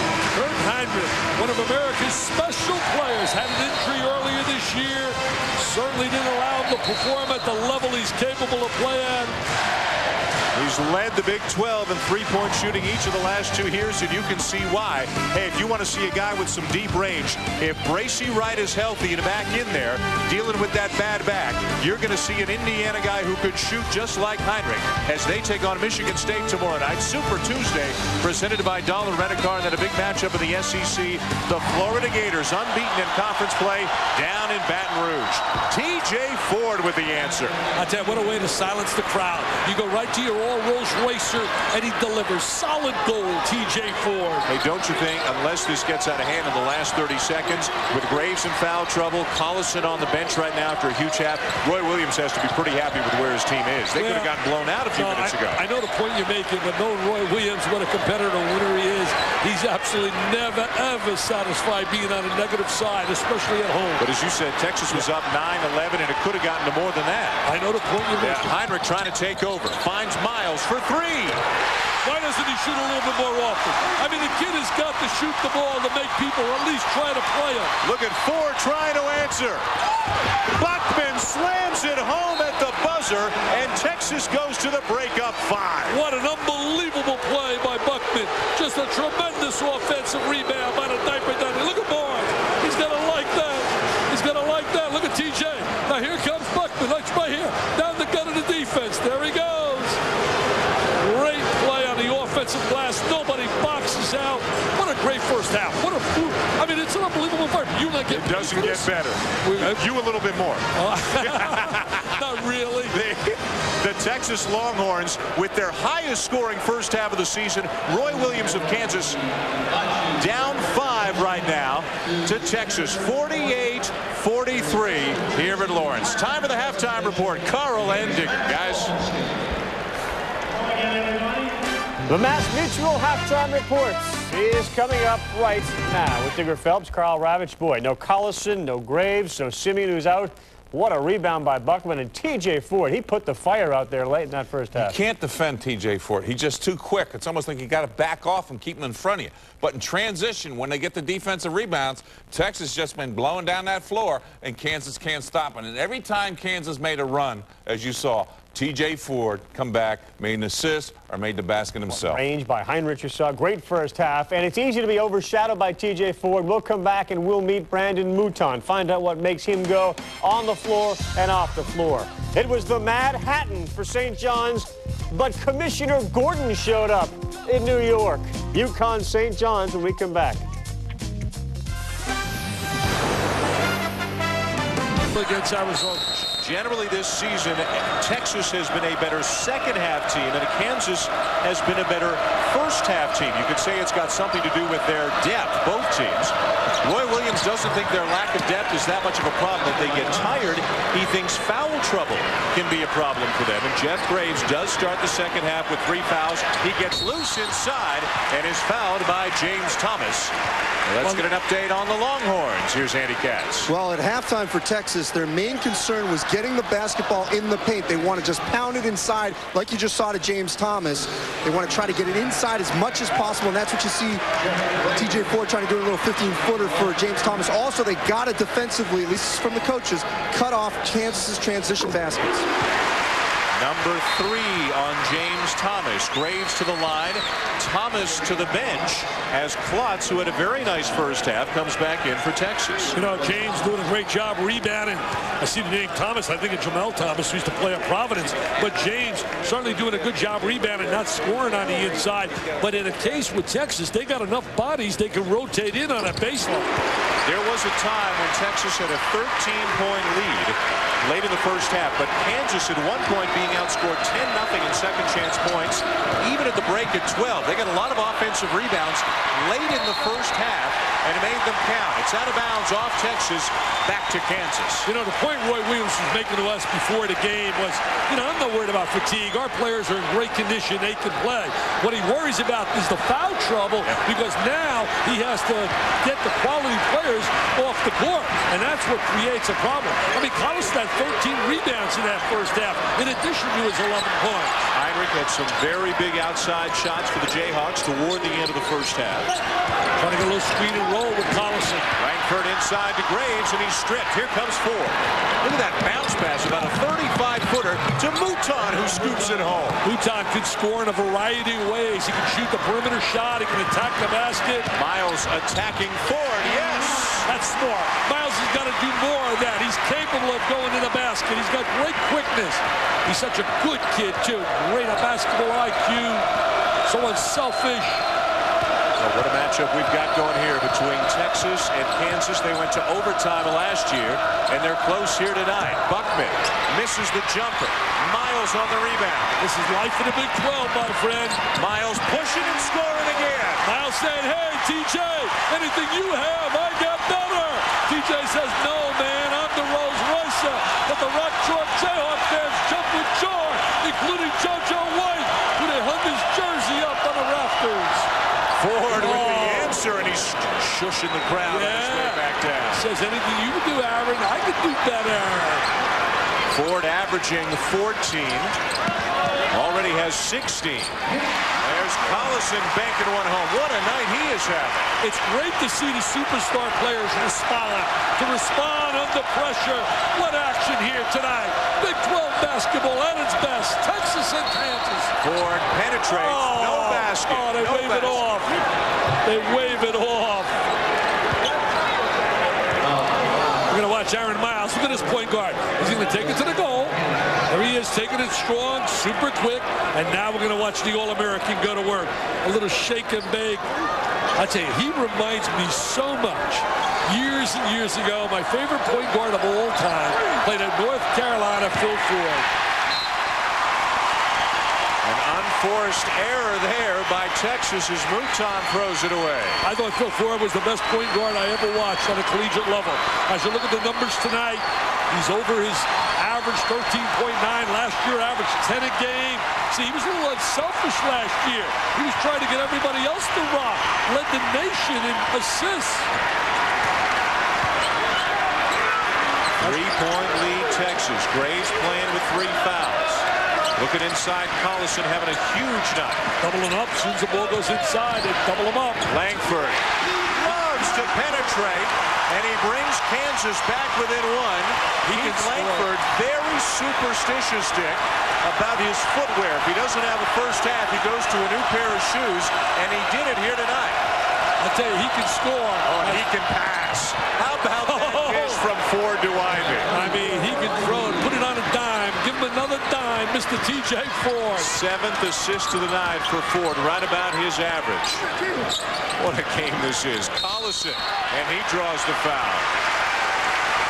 Kirk Hinrich, one of America's special players, had an injury earlier this year. Certainly didn't allow him to perform at the level he's capable of playing. He's led the Big 12 in three-point shooting each of the last two years, and you can see why. Hey, if you want to see a guy with some deep range, if Bracey Wright is healthy and back in there, dealing with that bad back, you're going to see an Indiana guy who could shoot just like Hinrich as they take on Michigan State tomorrow night. Super Tuesday, presented by Dollar Rent-A-Car, and then a big matchup in the SEC. The Florida Gators, unbeaten in conference play, down in Baton Rouge. T.J. Ford with the answer. I tell you, what a way to silence the crowd. You go right to your all-Rolls racer, and he delivers solid gold, T.J. Ford. Hey, don't you think, unless this gets out of hand in the last 30 seconds, with Graves in foul trouble, Collison on the bench right now after a huge half, Roy Williams has to be pretty happy with where his team is. They could have gotten blown out a few No, minutes I, ago. I know the point you're making, but knowing Roy Williams, what a competitor winner he is, he's absolutely never, ever satisfied being on a negative side, especially at home. But as you said, Texas was up 9-11, and it could have gotten to more than that. I know the point you're Yeah, making. Hinrich trying to take over. Finds Miles for three. Why doesn't he shoot a little bit more often? I mean, the kid has got to shoot the ball to make people at least try to play him. Look at Ford trying to answer. Buckman slams it home and Texas goes to the breakup five. What an unbelievable play by Buckman. Just a tremendous offensive rebound by the diaper daddy. Look at Barnes. He's going to like that. He's going to like that. Look at TJ. Now here comes Buckman. That's right here. Down the gun of the defense. There he goes. Great play on the offensive glass. Nobody boxes out. What a great first half. What a food. I mean, it's an unbelievable fight. You not get It doesn't get better. You a little bit more. Not really. The, the Texas Longhorns, with their highest scoring first half of the season, Roy Williams of Kansas down five right now to Texas, 48-43 here in Lawrence. Time of the halftime report. Carl Endick, guys. The Mass Mutual halftime reports is coming up right now with Digger Phelps, Carl Ravitch. Boy, no Collison, no Graves, no Simien who's out. What a rebound by Buckman and TJ Ford. He put the fire out there late in that first half. You can't defend T.J. Ford. He's just too quick. It's almost like you got to back off and keep him in front of you. But in transition, when they get the defensive rebounds, Texas just been blowing down that floor, and Kansas can't stop it. And every time Kansas made a run, as you saw, T.J. Ford come back, made an assist, or made the basket himself. Range by Hinrich, you saw. Great first half. And it's easy to be overshadowed by TJ Ford. We'll come back and we'll meet Brandon Mouton. Find out what makes him go on the floor and off the floor. It was the Mad Hatten for St. John's, but Commissioner Gordon showed up in New York. UConn St. John's when we come back. Against Arizona. Generally this season, Texas has been a better second half team, and Kansas has been a better first half team. You could say it's got something to do with their depth, both teams. Roy Williams doesn't think their lack of depth is that much of a problem. That they get tired, he thinks foul trouble can be a problem for them. And Jeff Graves does start the second half with three fouls. He gets loose inside and is fouled by James Thomas. Let's get an update on the Longhorns. Here's Andy Katz. Well, at halftime for Texas, their main concern was getting the basketball in the paint. They want to just pound it inside, like you just saw to James Thomas. They want to try to get it inside as much as possible, and that's what you see TJ Ford trying to do a little 15-footer for James Thomas. Also, they got it defensively, at least from the coaches, cut off Kansas's transition baskets. Number three on James Thomas. Graves to the line. Thomas to the bench as Klotz, who had a very nice first half, comes back in for Texas. You know, James doing a great job rebounding. I see the name Thomas. I think of Jamel Thomas, who used to play at Providence. But James certainly doing a good job rebounding, not scoring on the inside. But in a case with Texas, they got enough bodies they can rotate in on a baseline. There was a time when Texas had a 13-point lead late in the first half, but Kansas at one point being outscored 10-0 in second chance points, even at the break at 12. They got a lot of offensive rebounds late in the first half, and it made them count. It's out of bounds off Texas, back to Kansas. You know, the point Roy Williams was making to us before the game was, you know, I'm not worried about fatigue. Our players are in great condition. They can play. What he worries about is the foul trouble because now he has to get the quality players off the court, and that's what creates a problem. I mean, Collison had 13 rebounds in that first half, in addition to his 11 points. Hinrich had some very big outside shots for the Jayhawks toward the end of the first half. Trying to get a little screen and roll with Collison. Langford inside to Graves, and he's stripped. Here comes Ford. Look at that bounce pass, about a 35-footer to Mouton, who scoops it home. Mouton could score in a variety of ways. He can shoot the perimeter shot. He can attack the basket. Miles attacking Ford. Yes! That's smart. Miles has got to do more of that. He's capable of going to the basket. He's got great quickness. He's such a good kid, too. Great basketball IQ. So unselfish. Well, what a matchup we've got going here between Texas and Kansas. They went to overtime last year, and they're close here tonight. Buckman misses the jumper. Miles on the rebound. This is life in the Big 12, my friend. Miles pushing and scoring again. Miles saying, hey, TJ, anything you have, I got better. TJ says, no, man, I'm the Rolls Royce. But the Rock Chalk Jayhawk fans jump with joy, including JoJo White, who they hung his jersey up on the rafters. Ford with the oh. answer, and he's shushing the crowd on his way back down. Says anything you can do, Aaron, I can do better. Ford averaging 14. Already has 16. There's Collison banking one home. What a night he is having. It's great to see the superstar players respond, to respond under pressure. What action here tonight. Big 12 basketball at its best. Texas and Kansas. Ford penetrates. Oh, no basket. Oh, they no wave basket. it off. They wave it off. We're going to watch Aaron Look at point guard. He's going to take it to the goal. There he is, taking it strong, super quick. And now we're going to watch the All-American go to work. A little shake and bake. I tell you, he reminds me so much. Years and years ago, my favorite point guard of all time played at North Carolina, Phil Ford. An unforced error there by Texas as Mouton throws it away. I thought Phil Ford was the best point guard I ever watched on a collegiate level. As you look at the numbers tonight, he's over his average 13.9. Last year, averaged 10 a game. See, he was a little unselfish last year. He was trying to get everybody else to rock. Led the nation in assists. Three-point lead, Texas. Graves playing with three fouls. Looking inside, Collison having a huge night. Doubling up. As soon as the ball goes inside, they double him up. Langford He loves to penetrate, and he brings Kansas back within one. He Keith can Langford, very superstitious, Dick, about his footwear. If he doesn't have a first half, he goes to a new pair of shoes, and he did it here tonight. I tell you, he can score. Oh, he can pass. How about that dish from Ford to Ivey? I mean, he can throw it, put it on a dime, give him another dime, Mr. TJ Ford. Seventh assist to the night for Ford, right about his average. What a game this is. Collison, and he draws the foul.